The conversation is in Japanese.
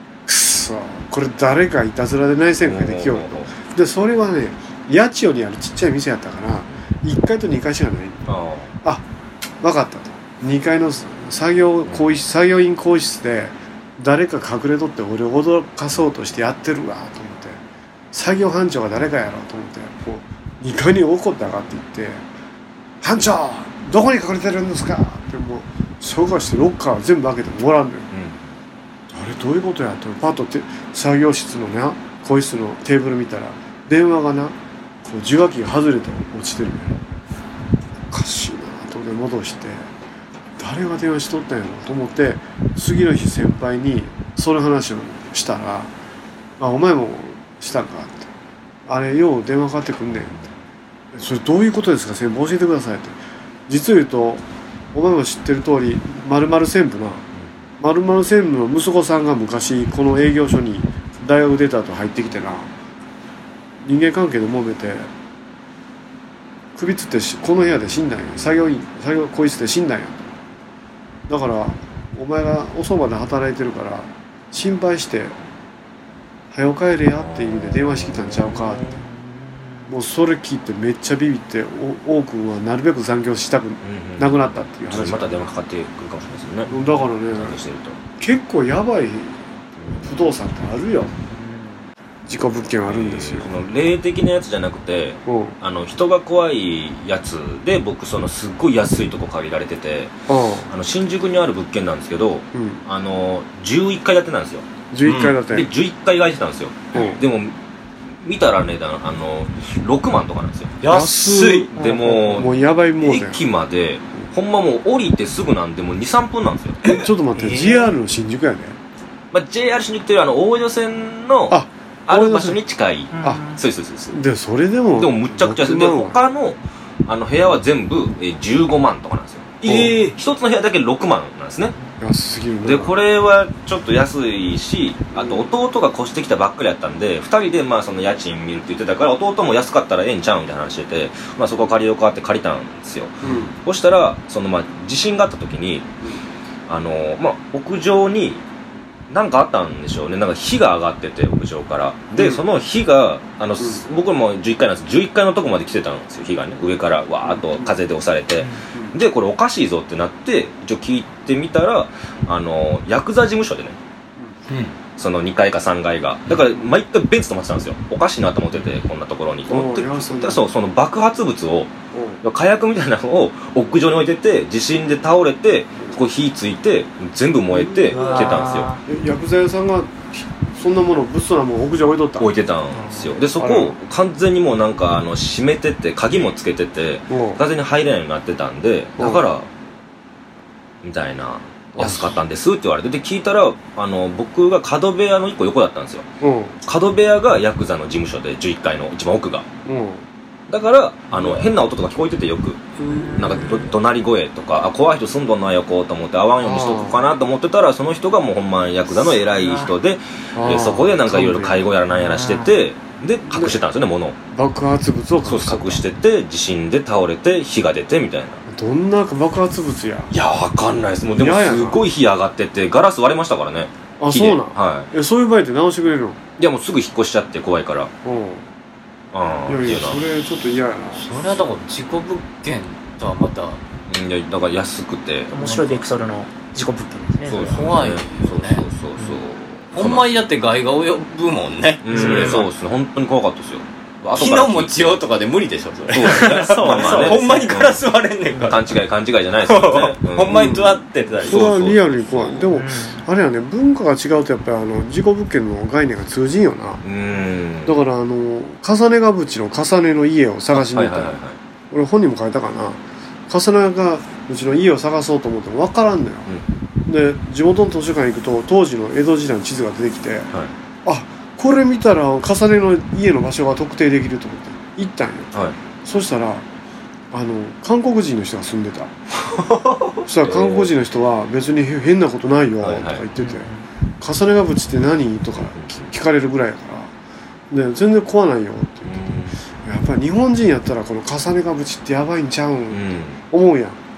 くそこれ誰かいたずらで内戦増えてきようでそれはね八千代にあるちっちゃい店やったから1階と2階しかないあ分かったと2階の作業更衣室作業員更衣室で誰か隠れとって俺を脅かそうとしてやってるわと思って作業班長が誰かやろうと思ってこう2階に怒って上がっていって「班長どこに隠れてるんですか?」ってもう紹介してロッカー全部開けてもらうのよあうんあれどういうことやってパッとて作業室のな更衣室のテーブル見たら電話がなこう受話器が外れて落ちてるのよおかしいなと思って戻して誰が電話しとったんやろと思って次の日先輩にその話をしたら「あお前もしたか」って「あれよう電話かかってくんねん」って「それどういうことですか先輩教えてください」って実を言うとお前も知ってる通り〇〇専務なまるまる専務の息子さんが昔この営業所に大学出た後入ってきてな人間関係で揉めて首つってしこの部屋で死んだんや作業員作業こいつで死んだんやだからお前がおそばで働いてるから心配して「早く帰れや」っていう意味で電話してきたんちゃうかってもうそれ聞いてめっちゃビビってお王君はなるべく残業したくうんうんなくなったっていうちょっと話また電話かかってくるかもしれないですよねだからね残業してると結構やばい不動産ってあるよ事故物件あるんですよ、その霊的なやつじゃなくてうんうんあの人が怖いやつで僕そのすっごい安いとこ借りられててあの新宿にある物件なんですけどうんあの11階建てなんですよ11階だって、で11階が空いてたんですようんでも見たらねだあの6万とかなんですよ安いでももうやばいもうだよ駅までほんまもう降りてすぐなんでもう23分なんですよ、えちょっと待って、えー JR の新宿やねまあ、JR 新宿というよりあの大江戸線のあある場所に近いあそうですそうですそうででそれでもすでもむっちゃくちゃ安いで6万は他のあの部屋は全部えー15万とかなんですよええ一つの部屋だけ6万なんですね安すぎるなでこれはちょっと安いしあと弟が越してきたばっかりやったんで2人でまあその家賃見るって言ってたから弟も安かったらええんちゃうんみたいな話してて、まあ、そこ借りようかって借りたんですようんそしたらそのまあ地震があった時に、あのまあ、屋上になんかあったんでしょうねなんか火が上がってて屋上からで、うんその火があの、す僕も11階なんです11階のとこまで来てたんですよ火がね上からわーっと風で押されて、でこれおかしいぞってなって一応聞いてみたらあのヤクザ事務所でねその2階か3階がだから毎回ベンツ止まってたんですよおかしいなと思っててこんなところにと思っておーいやそんなだそうその爆発物をおう火薬みたいなのを屋上に置いてて地震で倒れてそこ火ついて全部燃えて来てうわたんですよえ薬剤屋さんがひそんなもの物騒なもん屋上置いとった置いてたんですよでそこを完全にもうなんかあの閉めてて鍵もつけてておう完全に入れないようになってたんでうんだからみたいな安かったんですって言われてで聞いたらあの僕が角部屋の1個横だったんですようん角部屋がヤクザの事務所で11階の一番奥がうんだからあの変な音とか聞こえててよくなんかど怒鳴り声とかあ怖い人住んどんな横と思って会わんようにしとこうかなと思ってたらその人がもうほんまヤクザの偉い人であでーそこでなんかいろいろ介護やらなんやらしててで隠してたんですよね物を爆発物を隠そうす隠してて地震で倒れて火が出てみたいなどんな爆発物やいやわかんないですもうでも嫌やなすごい火上がっててガラス割れましたからねあ火そでうなん、はえそういう場合って直してくれるのいいやもうすぐ引っ越しちゃって怖いからうんああいやいやそれちょっと嫌やなそれはだから事故物件とはまたうんいやだから安くて面白いベクソルの事故物件ですねそうす怖いよねそうそうそうそうほんまにだって害が及ぶもんね、うんそれはそうですね本当に怖かったですよ後火からの持ちようとかで無理でしょそれそうですねそう、まあまあねほんまにガラス割れんねんから勘違い勘違いじゃないですよね、ほんまに座ってたりそそれうそうはリアルに怖いでも、うんあれやね文化が違うとやっぱりあの事故物件の概念が通じんよなうんだからあの重ねが淵の重ねの家を探しには行いったはいら、はいはい俺本にも書いたかな重ねが淵の家を探そうと思っても分からんのよ、で地元の図書館行くと当時の江戸時代の地図が出てきて、あこれ見たら重ねの家の場所が特定できると思って行ったんよはいそしたらあの韓国人の人が住んで たそしたら韓国人の人は別に変なことないよとはいかはい言ってて「重ねが淵って何?」とか聞かれるぐらいやからで全然怖ないよって言ってやっぱ日本人やったらこの重ねがぶちってやばいんちゃうん、うん思うやん、ま